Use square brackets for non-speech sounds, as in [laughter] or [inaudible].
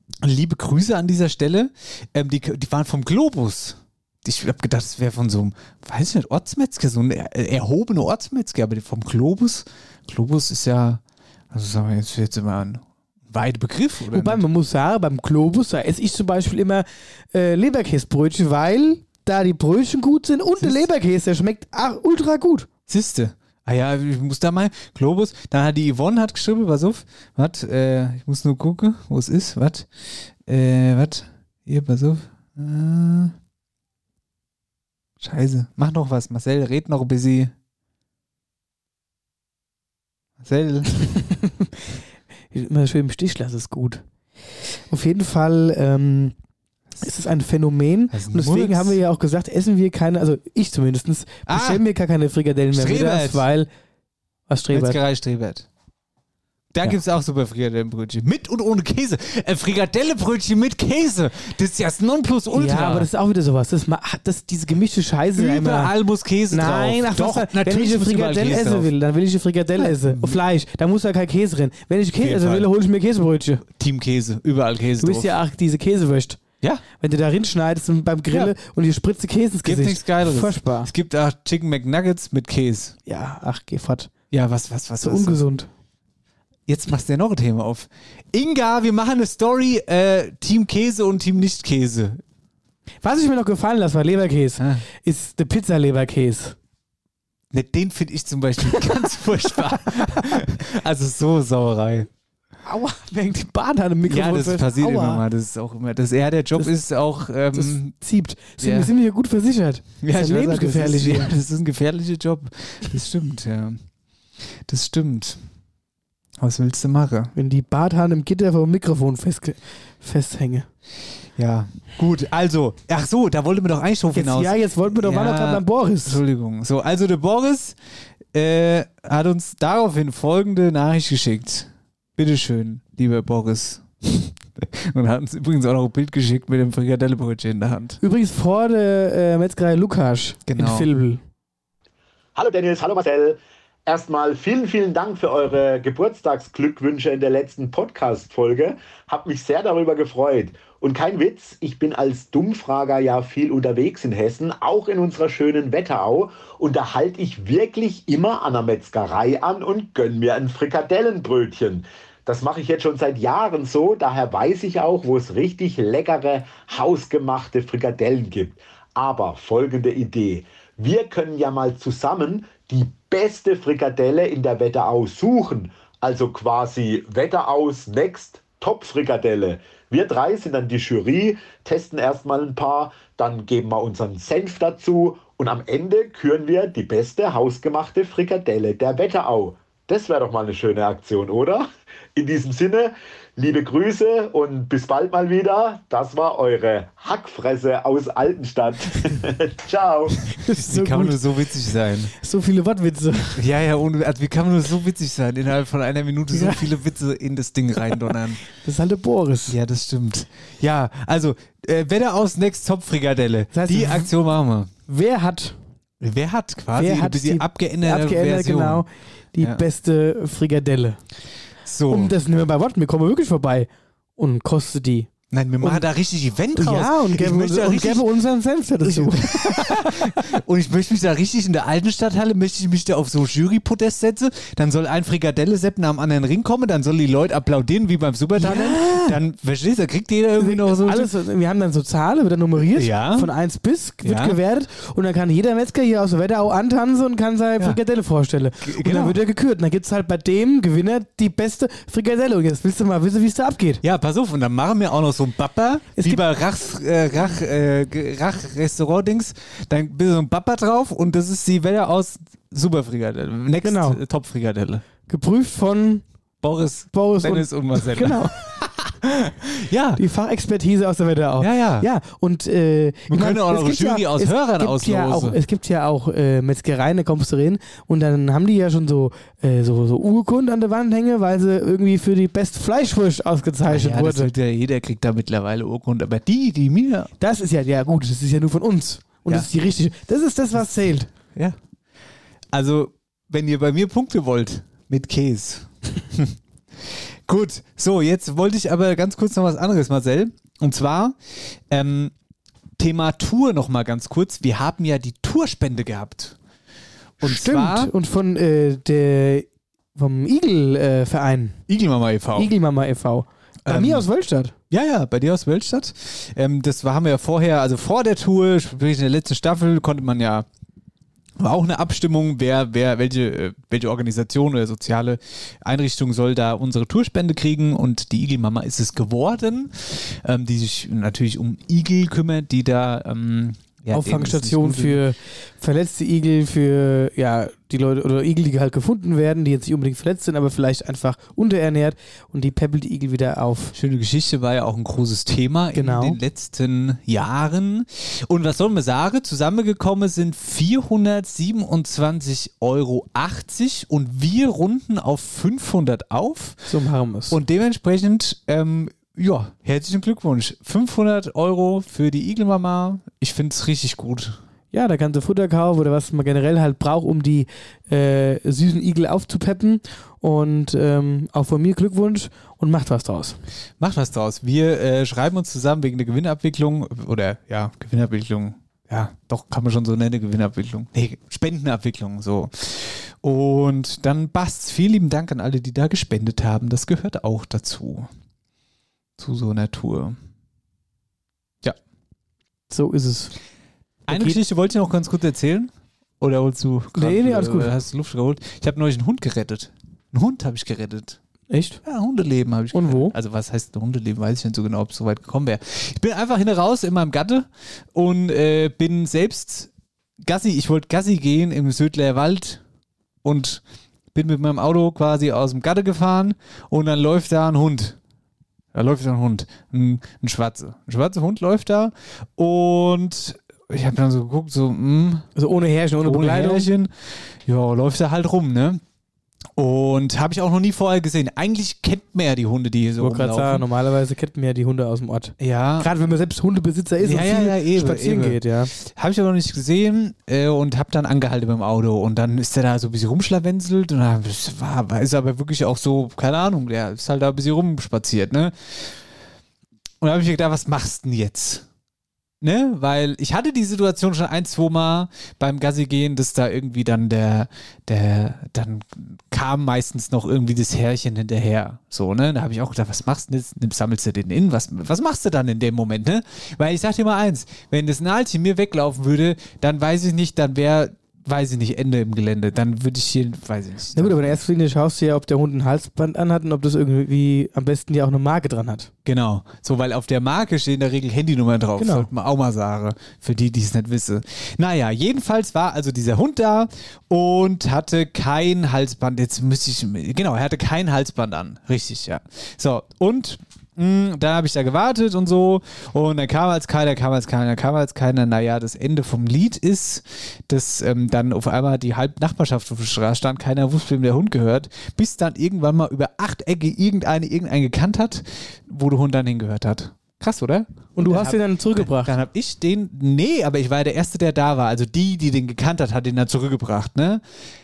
Liebe Grüße an dieser Stelle. Ähm, die, die waren vom Globus. Ich habe gedacht, es wäre von so einem, weiß ich nicht, Ortsmetzger, so ein er, erhobener Ortsmetzger, aber vom Globus. Globus ist ja, also sagen wir jetzt, jetzt immer ein weiter Begriff, oder? Wobei nicht? man muss sagen, beim Globus, da esse ich zum Beispiel immer äh, Leberkäsebrötchen, weil da die Brötchen gut sind und der Leberkäse, der schmeckt ach, ultra gut. Siehste. Ah ja, ich muss da mal, Globus, dann hat die Yvonne hat geschrieben, pass auf, was, äh, ich muss nur gucken, wo es ist, was, äh, was, hier, pass auf, äh, scheiße, mach noch was, Marcel, red noch ein bisschen. Marcel, [laughs] Immer schön im Stich lassen ist gut. Auf jeden Fall ähm, ist es ein Phänomen. Und deswegen haben wir ja auch gesagt, essen wir keine, also ich zumindest, Ah. bestellen mir gar keine Frikadellen mehr Strebert. mittags, weil, was Strebert? Metzgerei Strebert. Da Ja. gibt es auch super Frikadellenbrötchen. Mit und ohne Käse. Äh, Frikadellebrötchen mit Käse. Das ist ja das Nonplusultra. Ja, aber das ist auch wieder sowas. Das, das, diese gemischte Scheiße. Überall muss Käse Nein, drauf. ach, Doch, was, natürlich wenn ich eine Frikadelle essen drauf. will, dann will ich eine Frikadelle essen. Und Fleisch, da muss da kein Käse drin. Wenn ich Käse essen will, hole ich mir Käsebrötchen. Team Käse. Überall Käse Du bist ja auch diese Käsewürst. ja. Wenn du da reinschneidest und beim Grillen und die spritze Käse ins Gibt Gesicht. nichts Geileres. Furchtbar. Es gibt auch Chicken McNuggets mit Käse. Ja, ach, geh fort. Ja, was, was, was? So was, ungesund. Jetzt machst du ja noch ein Thema auf. Inga, wir machen eine Story, äh, Team Käse und Team Nicht-Käse. Was ich mir noch gefallen lasse, war Leberkäse, Ah. ist der Pizza-Leberkäse. Ne, den finde ich zum Beispiel [laughs] ganz furchtbar. Also so Sauerei. Aua, wegen die Bahn an dem Mikrofon. Ja, das passiert Aua. immer mal. Das ist auch immer. Das, ja, der Job Das- ist auch. Ähm, Das zieht. Sind, ja. sind wir hier gut versichert? ja, das ist ich ja lebensgefährlich Das ist, ja, das ist ein gefährlicher Job. Das stimmt, ja. Das stimmt. Was willst du machen? Wenn die Barthahn im Gitter vom Mikrofon festge festhänge. Ja. Gut, also, ach so, da wollte mir doch eigentlich drauf Jetzt, hinaus. ja, jetzt wollten wir doch Ja. mal noch gerade beim Boris. Entschuldigung. So, also der Boris äh, hat uns daraufhin folgende Nachricht geschickt. Bitteschön, lieber Boris. [laughs] Und hat uns übrigens auch noch ein Bild geschickt mit dem Frikadellebrötchen in der Hand. Übrigens vor der äh, Metzgerei Lukas Genau. in Vilbel. Hallo Dennis, hallo Marcel. Erstmal vielen, vielen Dank für eure Geburtstagsglückwünsche in der letzten Podcast-Folge. Hab mich sehr darüber gefreut. Und kein Witz, ich bin als Dummfrager ja viel unterwegs in Hessen, auch in unserer schönen Wetterau. Und da halte ich wirklich immer an der Metzgerei an und gönn mir ein Frikadellenbrötchen. Das mache ich jetzt schon seit Jahren so, daher weiß ich auch, wo es richtig leckere, hausgemachte Frikadellen gibt. Aber folgende Idee. Wir können ja mal zusammen die beste Frikadelle in der Wetterau suchen. Also quasi Wetteraus Next Top Frikadelle. Wir drei sind dann die Jury, testen erstmal ein paar, dann geben wir unseren Senf dazu und am Ende küren wir die beste hausgemachte Frikadelle der Wetterau. Das wäre doch mal eine schöne Aktion, oder? In diesem Sinne, liebe Grüße und bis bald mal wieder. Das war eure Hackfresse aus Altenstadt. [laughs] Ciao. Ist Wie so kann man gut. nur so witzig sein? So viele Wortwitze. Ja, ja, ohne, also wie kann man nur so witzig sein? Innerhalb von einer Minute so Ja. viele Witze in das Ding reindonnern. [laughs] Das ist halt der Boris. ja, das stimmt. Ja, also, äh, Wetter aus Next Top Frikadelle. Das heißt, die Aktion machen wir. Wer hat, Wer hat quasi wer hat die, die abgeänderte abgeändert, Version? genau, die Ja. beste Frikadelle? So. Um das nehmen wir bei Wort, wir kommen wirklich vorbei und kostet die. Nein, wir machen da richtig Event draus. Ja, und ich gäbe, möchte da und richtig, gäbe unseren Senf dazu. [laughs] und ich möchte mich da richtig in der alten Stadthalle, möchte ich mich da auf so Jury-Podest setzen. Dann soll ein Frikadelle-Sepp nach dem anderen Ring kommen, dann sollen die Leute applaudieren wie beim Supertalent. Dann, verstehst du, da kriegt jeder irgendwie noch so. Alles, wir haben dann so Zahlen, wird dann nummeriert, Ja. von 1 bis, wird Ja. gewertet und dann kann jeder Metzger hier aus der Wetterau antanzen und kann seine Ja. Frikadelle vorstellen. Und genau. dann wird er gekürt. Und dann gibt es halt bei dem Gewinner die beste Frikadelle. Und jetzt willst du mal wissen, wie es da abgeht. Ja, pass auf, und dann machen wir auch noch so ein Bappa, Es wie bei Rachs, äh, Rach, äh, Ge- Rach-Restaurant-Dings. Dann ein bisschen so ein Bappa drauf und das ist die Welle aus Superfrikadelle. Next Genau. Top-Frikadelle. Geprüft von Boris, Boris Dennis und, Marcel. [laughs] Genau, [laughs] [laughs] Ja, die Fachexpertise aus der Wetterau. ja, ja. Ja, und äh, können mein, auch noch Jury aus es Hörern gibt ja auch, Es gibt ja auch äh, Metzgereien, da kommst du rein und dann haben die ja schon so, äh, so, so Urkunden an der Wand hängen, weil sie irgendwie für die beste Fleischwurst ausgezeichnet ja, das wurde. ja, jeder kriegt da mittlerweile Urkunde, aber die, die mir. Das ist ja, ja gut, das ist ja nur von uns. Und Ja. das ist die richtige, das ist das, was zählt. Ja. Also, wenn ihr bei mir Punkte wollt, mit Käse. [laughs] Gut, so, jetzt wollte ich aber ganz kurz noch was anderes, Marcel. Und zwar, ähm, Thema Tour noch mal ganz kurz. Wir haben ja die Tourspende gehabt. Und Stimmt. zwar und von äh, der, vom Igel-Verein, Igelmama e.V. Igelmama e.V. Bei Ähm, mir aus Wölstadt. Ja, ja, bei dir aus Wölstadt. Ähm, das war, haben wir ja vorher, also vor der Tour, sprich in der letzten Staffel, konnte man ja war auch eine Abstimmung, wer, wer, welche, äh, welche Organisation oder soziale Einrichtung soll da unsere Tourspende kriegen. Und die Igelmama ist es geworden, ähm, die sich natürlich um Igel kümmert, die da ähm, Ja, Auffangstation für verletzte Igel, für ja, die Leute oder Igel, die halt gefunden werden, die jetzt nicht unbedingt verletzt sind, aber vielleicht einfach unterernährt und die peppelt die Igel wieder auf. Schöne Geschichte war ja auch ein großes Thema Genau. in den letzten Jahren. Und was soll man sagen? Zusammengekommen sind 427,80 Euro und wir runden auf 500 auf. So machen wir es. Und dementsprechend, ähm, ja, herzlichen Glückwunsch. 500 Euro für die Igelmama. Ich finde es richtig gut. Ja, da kannst du Futter kaufen oder was man generell halt braucht, um die äh, süßen Igel aufzupeppen. Und ähm, auch von mir Glückwunsch und macht was draus. Macht was draus. Wir äh, schreiben uns zusammen wegen der Gewinnabwicklung oder ja, Gewinnabwicklung. Ja, doch, kann man schon so nennen, Gewinnabwicklung. Nee, Spendenabwicklung, so. Und dann passt's. Vielen lieben Dank an alle, die da gespendet haben. Das gehört auch dazu. Zu so einer Tour. So ist es. Eine Okay. Geschichte wollte ich noch ganz kurz erzählen. Oder holst du grad, Nee, nee, alles gut. äh, Hast du Luft geholt? Ich habe neulich einen Hund gerettet. Einen Hund habe ich gerettet. Echt? Ja, Hundeleben habe ich Und gerettet. wo? Also was heißt Hundeleben, weiß ich nicht so genau, ob es so weit gekommen wäre. Ich bin einfach hin raus in meinem Gatte und äh, bin selbst Gassi, ich wollte Gassi gehen im Södler Wald und bin mit meinem Auto quasi aus dem Gatte gefahren und dann läuft da ein Hund. Da läuft da ein Hund, ein, ein schwarzer. Ein schwarzer Hund läuft da und ich habe dann so geguckt, so, mh, Also ohne Herrchen, ohne, ohne. Härchen. Ja, läuft er halt rum, ne? Und habe ich auch noch nie vorher gesehen. Eigentlich kennt man ja die Hunde, die hier so gerade sagen, rumlaufen. normalerweise kennt man ja die Hunde aus dem Ort. Ja, Gerade wenn man selbst Hundebesitzer ist Ja, und ja, viel ja, eben, spazieren eben. geht, ja. habe ich aber noch nicht gesehen äh, und habe dann angehalten beim Auto. Und dann ist er da so ein bisschen rumschlawenzelt und dann war, ist aber wirklich auch so, keine Ahnung, der ist halt da ein bisschen rumspaziert, ne? Und da habe ich mir gedacht, was machst du denn jetzt? Ne? Weil ich hatte die Situation schon ein, zwei Mal beim Gassi gehen, dass da irgendwie dann der, der, dann kam meistens noch irgendwie das Härchen hinterher. So, ne? Da habe ich auch gedacht, was machst du jetzt? Sammelst du den in? Was, was machst du dann in dem Moment, ne? Weil ich sag dir mal eins, wenn das Nalchen mir weglaufen würde, dann weiß ich nicht, dann wäre, weiß ich nicht, Ende im Gelände. Dann würde ich hier, weiß ich nicht. Na gut, aber in erster Linie schaust du ja, ob der Hund ein Halsband anhat und ob das irgendwie am besten ja auch eine Marke dran hat. Genau. So, weil auf der Marke stehen in der Regel Handynummern drauf. Genau. Sollte man auch mal sagen. Für die, die es nicht wissen. Naja, jedenfalls war also dieser Hund da und hatte kein Halsband. Jetzt müsste ich, genau, er hatte kein Halsband an. Richtig, ja. So, und mh, dann habe ich da gewartet und so. Und dann kam als keiner, kam als keiner, kam als keiner. Naja, das Ende vom Lied ist, dass ähm, dann auf einmal die halbe Nachbarschaft auf der Straße stand. Keiner wusste, wem der Hund gehört. Bis dann irgendwann mal über acht Ecke irgendeine irgendeinen gekannt hat, wo der Hund dann hingehört hat. Krass, oder? Und du dann hast hab- ihn dann zurückgebracht. Dann habe ich den, nee, aber ich war ja der Erste, der da war. Also die, die den gekannt hat, hat ihn dann zurückgebracht, ne?